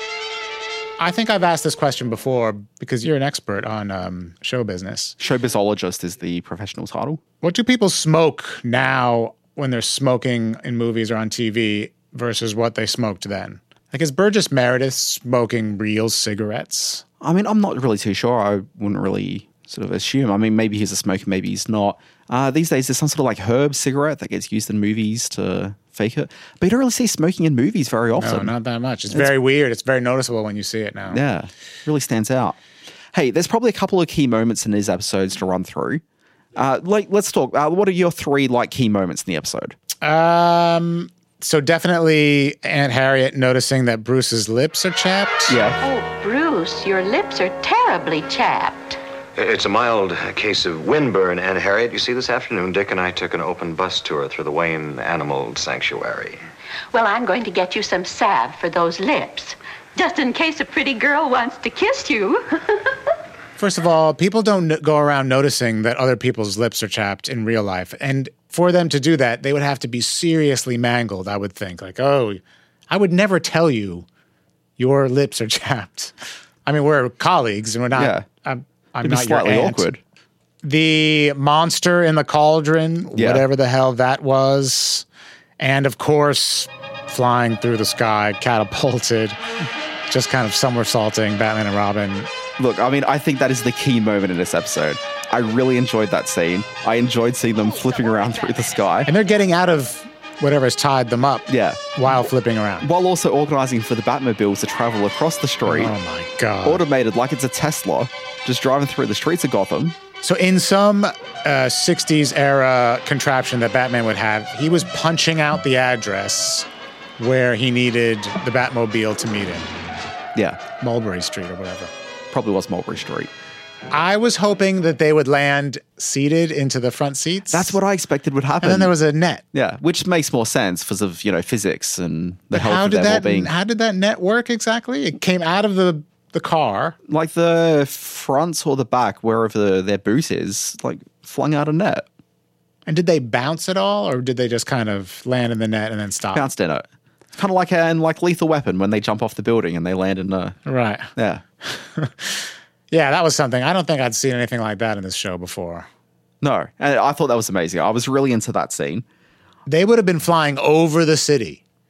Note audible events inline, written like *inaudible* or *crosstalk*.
I think I've asked this question before because you're an expert on um, show business. Showbisologist is the professional title. What do people smoke now when they're smoking in movies or on TV versus what they smoked then? Like, is Burgess Meredith smoking real cigarettes? I mean, I'm not really too sure. I wouldn't really sort of assume. I mean, maybe he's a smoker, maybe he's not. Uh, these days, there's some sort of like herb cigarette that gets used in movies to fake it, but you don't really see smoking in movies very No, often. Oh, not that much. It's, very weird. It's very noticeable when you see it now. Yeah, really stands out. Hey, there's probably a couple of key moments in these episodes to run through. Uh, like, let's talk. Uh, what are your three like key moments in the episode? Um, so definitely Aunt Harriet noticing that Bruce's lips are chapped. Yeah, Oh, Bruce, your lips are terribly chapped. It's a mild case of windburn, Anne Harriet. You see, this afternoon, Dick and I took an open bus tour through the Wayne Animal Sanctuary. Well, I'm going to get you some salve for those lips. Just in case a pretty girl wants to kiss you. First of all, people don't no- go around noticing that other people's lips are chapped in real life. And for them to do that, they would have to be seriously mangled, I would think. Like, oh, I would never tell you your lips are *laughs* chapped. I mean, we're colleagues and we're not. Yeah. I'm, I'm it'd be not your slightly aunt. awkward. The monster in the cauldron, Yeah. whatever the hell that was. And of course, flying through the sky, catapulted, just kind of somersaulting Batman and Robin. Look, I mean, I think that is the key moment in this episode. I really enjoyed that scene. I enjoyed seeing them flipping around through the sky. And they're getting out of whatever's tied them up. Yeah. While flipping around. while also organizing for the Batmobile to travel across the street, Oh my God. automated like it's a Tesla, just driving through the streets of Gotham. So, in some uh, 60s era contraption that Batman would have, he was punching out the address where he needed the Batmobile to meet him Yeah, Mulberry Street or whatever. probably was Mulberry Street. I was hoping that they would land seated into the front seats. That's what I expected would happen. And then there was a net. yeah, which makes more sense because of you know physics and the health How of did their that well-being. how did that net work exactly? It came out of the the car. like the front or the back, wherever the, their boot is, like flung out a net, And did they bounce at all, or did they just kind of land in the net and then stop? bounced in it. It's kind of like in like Lethal Weapon when they jump off the building and they land in a Right. yeah. Yeah, that was something. I don't think I'd seen anything like that in this show before. No, and I thought that was amazing. I was really into that scene. They would have been flying over the city,